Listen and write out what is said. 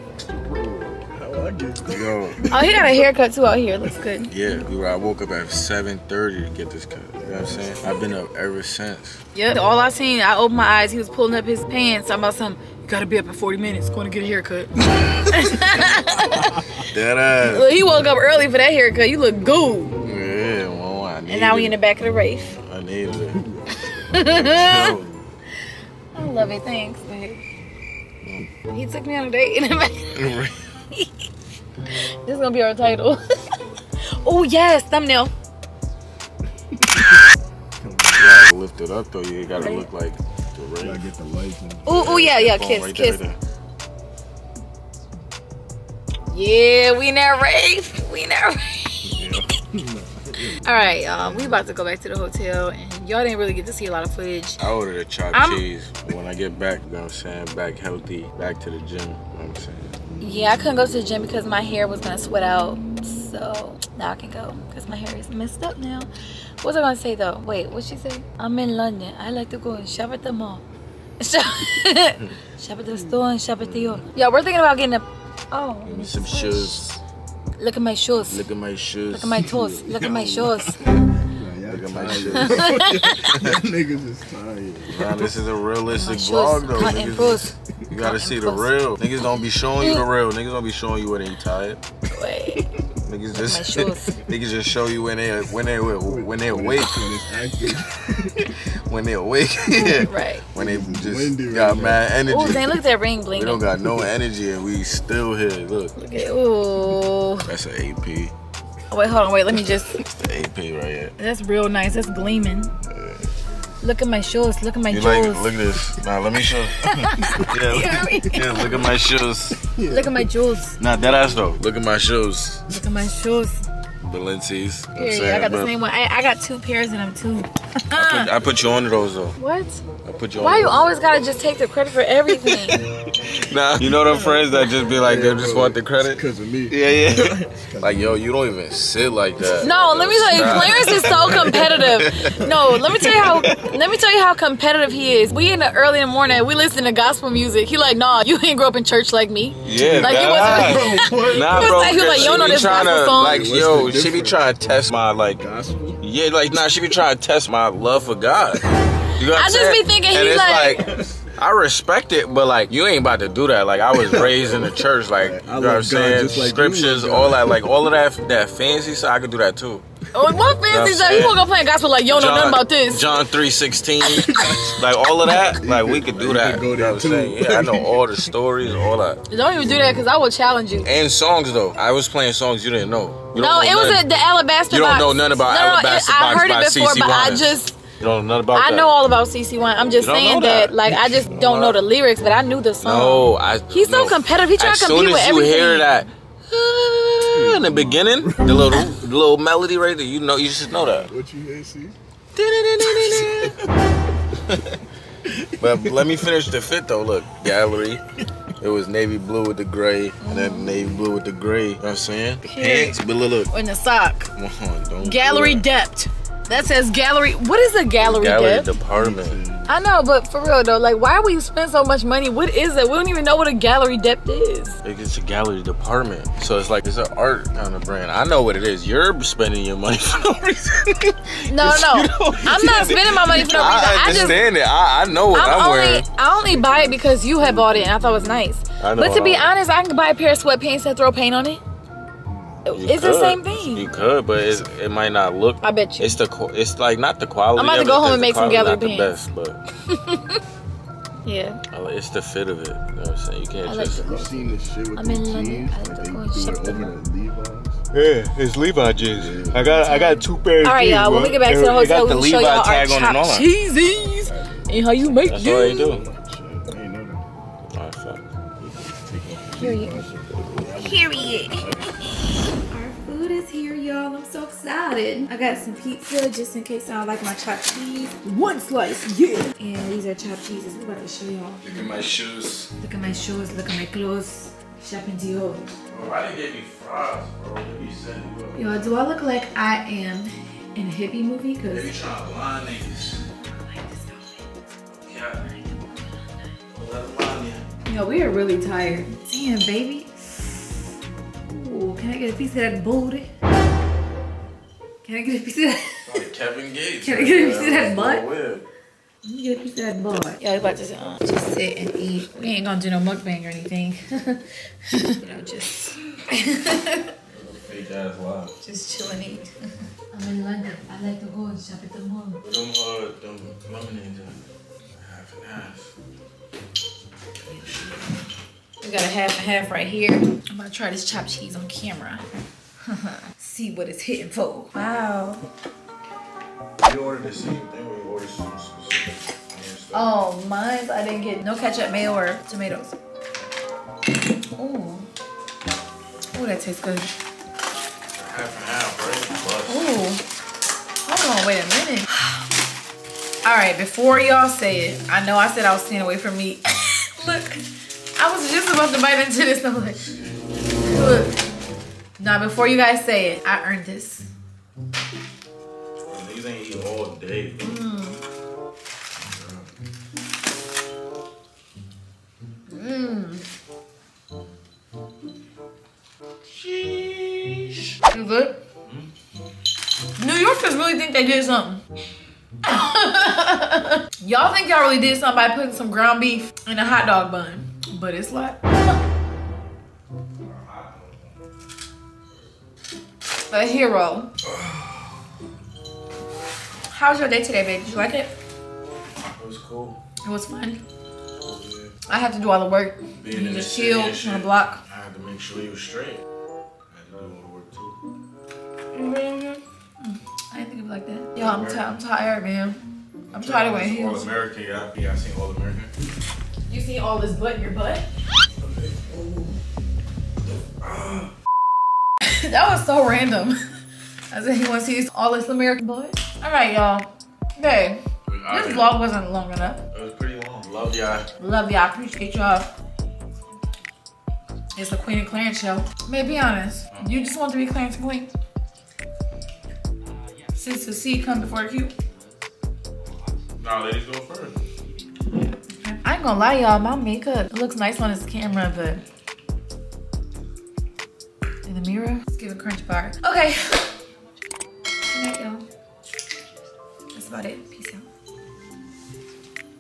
Yo, Oh, he got a haircut too out here. Looks good. yeah, we were, I woke up at 7:30 to get this cut. You know what I'm saying? I've been up ever since. Yeah. All I seen, I opened my eyes. He was pulling up his pants. Talking about something. You gotta be up in 40 minutes. Going to get a haircut. That ass. Look, he woke up early for that haircut. You look good. Yeah, well, I need And now we it. in the back of the rave. I need it. I love it. Thanks, babe. He took me on a date in the back. This is gonna be our title. oh yes, thumbnail. you gotta lift it up though. You gotta look like the Gotta get the lights and Oh oh yeah yeah Phone kiss right there, kiss. right there. Yeah, we in that rave. We in that rave. All right, y'all. Um, we about to go back to the hotel, and y'all didn't really get to see a lot of footage. I ordered a chopped I'm- cheese. When I get back, you know what I'm saying, back healthy, back to the gym. You know what I'm saying? Yeah, I couldn't go to the gym because my hair was gonna sweat out. So now I can go because my hair is messed up now. What was I gonna say though? Wait, what she say? I'm in London. I like to go and shop at the mall. Shop, shop at the store and shop at the yard. Yeah, we're thinking about getting a. Oh, Give me some shoes. look at my shoes. Look at my shoes. Look at my toes. Look at my shoes. Look at my shoes. niggas is tired. Nah, this is a realistic My vlog though. Cut and Niggas, pros. you gotta Cut see and the real. Niggas don't be showing you the real. Niggas don't be showing you what they tired. Wait. Niggas just niggas just show you when they when they when they awake. When it's active. When they awake. Right. When they just windy right got now. mad energy. Oh, dang, look at that ring we don't got no energy and we still here. Look, Ooh. that's an AP. Oh, wait, hold on. Wait, let me just. It's the AP right here. That's real nice. That's gleaming. Look at my shoes. Look at my You like? Look at this. Nah, let me show. yeah, look, yeah, look at my shoes. Look at my jewels. Nah, that ass though. Look at my shoes. Look at my shoes. Balenci's. You know Yeah, saying? I got the same one. I, I got two pairs of them too. I put, I put you on those though. what? I put you on. Why you always gotta just take the credit for everything? Nah, you know them friends that just be like, they just want the credit. Because of me. Yeah, yeah. like, yo, you don't even sit like that. no, let me tell you, Clarence is so competitive. No, let me tell you how. Let me tell you how competitive he is. We in the early in the morning. We listen to gospel music. He like, nah, you ain't grow up in church like me. Yeah, Like, he nah. wasn't- Nah, He bro. like- he was like, yo, know this trying gospel to, song? like, yo, she be trying to test my, like, Gospel. yeah, like, nah, she be trying to test my love for God. You know what I I'm just saying? be thinking and he like- I respect it, but like you ain't about to do that. Like I was raised in the church, like you know what I'm saying, just like scriptures, love all that, like all of that, that fancy stuff. I could do that too. Oh, what fancy I'm stuff? He saying? woke up playing gospel like, yo, know nothing about this. John three sixteen, like all of that. Like we could do You that. could go you know there what I'm saying? too. Yeah, I know all the stories, all that, Don't even do that because I will challenge you. and songs though. I was playing songs you didn't know. You don't No, know it was a, the Alabaster You don't Box. know nothing about no, no, Alabaster it- I Box heard by it before, CeCe but I just You don't know nothing about I that? know all about CeCe Winans. I'm just You saying that. that. like, I just don't know the lyrics, but I knew the song. No, I. He's so no. competitive. He trying to compete soon with as soon as you hear that uh, in the beginning, the little the little melody right there, you know, you should know that. What you hate, see? but let me finish the fit though. Look, gallery. It was navy blue with the gray, and then navy blue with the gray. You know what I'm saying? The pants, but look, look. In the sock. Come on, don't Gallery depth. That says gallery. What is a gallery, Gallery depth? department. I know, but for real though, like, why we spend so much money? What is it? We don't even know what a gallery depth is. It's a gallery department, so it's like it's an art kind of brand. I know what it is. You're spending your money for no reason. No, no, I'm not spending my money for no reason. I I just understand it. I, I know what I'm, I'm only wearing. I only buy it because you had bought it and I thought it was nice. I know But to be honest, I can buy a pair of sweatpants and throw paint on it. You it's the same thing. You could, but it's, it might not look. I bet you. It's the qu- it's like not the quality. I'm about to go home and make some quality gallery not the best, but yeah. I like- it's the fit of it. You know what I'm saying? You can't I like just. the- You seen this shit with I'm the in London. jeans? I like Like to they go and it over the Levi's. Yeah, it's Levi jeans. I got I got two pairs. All right, y'all. When we get back to the hotel, we will show y'all our chopped cheesies and how you make That's what they these. do. Shit, I ain't. Alright, fuck. Period. Period. I got some pizza just in case I don't like my chopped cheese. One slice, yeah. And these are chopped cheeses. We're about to show y'all. Look at my shoes. Look at my shoes. Look at my clothes. Shopping deal. Why didn't get me fries, bro? You said you were. Y'all, do I look like I am in a hippie movie? Cause They be trying to line niggas. I like this outfit. Yeah. Let them line you. Yo, we are really tired. Damn, baby. Ooh, can I get a piece of that booty? Can I get a piece of that? Like Kevin Gates. Can I get a piece of that butt? Weird. Let me get a piece of that butt. Yeah, we about to uh, just sit and eat. We ain't gonna do no mukbang or anything. you know, just Fake ass lie. just chill and eat. I'm in London. I like to go and shop at the mall. Them hard, them lemonades. Half and half. We got a half and half right here. I'm gonna try this chopped cheese on camera. See what it's hitting for. Wow. We ordered the same thing. We ordered some specific. Oh, mine, I didn't get no ketchup, mayo, or tomatoes. Ooh. Ooh, that tastes good. Half and half, right? Ooh. Hold on, wait a minute. All right, before y'all say it, I know I said I was staying away from meat. Look, I was just about to bite into this. I'm like, look. Now, before you guys say it, I earned this. Niggas ain't eat all day. Mm. Sheesh. You good? Hmm? New Yorkers really think they did something. y'all think y'all really did something by putting some ground beef in a hot dog bun. But it's like a hero. How was your day today, babe? Did you like it? It was cool. It was fun. Cool, yeah. I had to do all the work. Being You the just chill on the block. I had to make sure you was straight. I had to do all the work too. Mm-hmm. I didn't think of it like that. Yo, I'm, I'm tired, man. I'm tired of wearing All heels. American, yeah. Yeah, I seen All American. You see all this butt in your butt? Oh. that was so random. I said, he wants to see this, all this American butt? All right, y'all. Okay, this vlog wasn't long enough. It was pretty long. Love y'all. Love y'all. Appreciate y'all. It's the Queen and Clarence show. May be honest. You just want to be Clarence and Queen. Since the C come before Q. Nah, ladies go first. I ain't gonna lie, y'all. My makeup looks nice on this camera, but in the mirror, let's give a crunch bar. Okay. Good night, y'all. That's about it. Peace.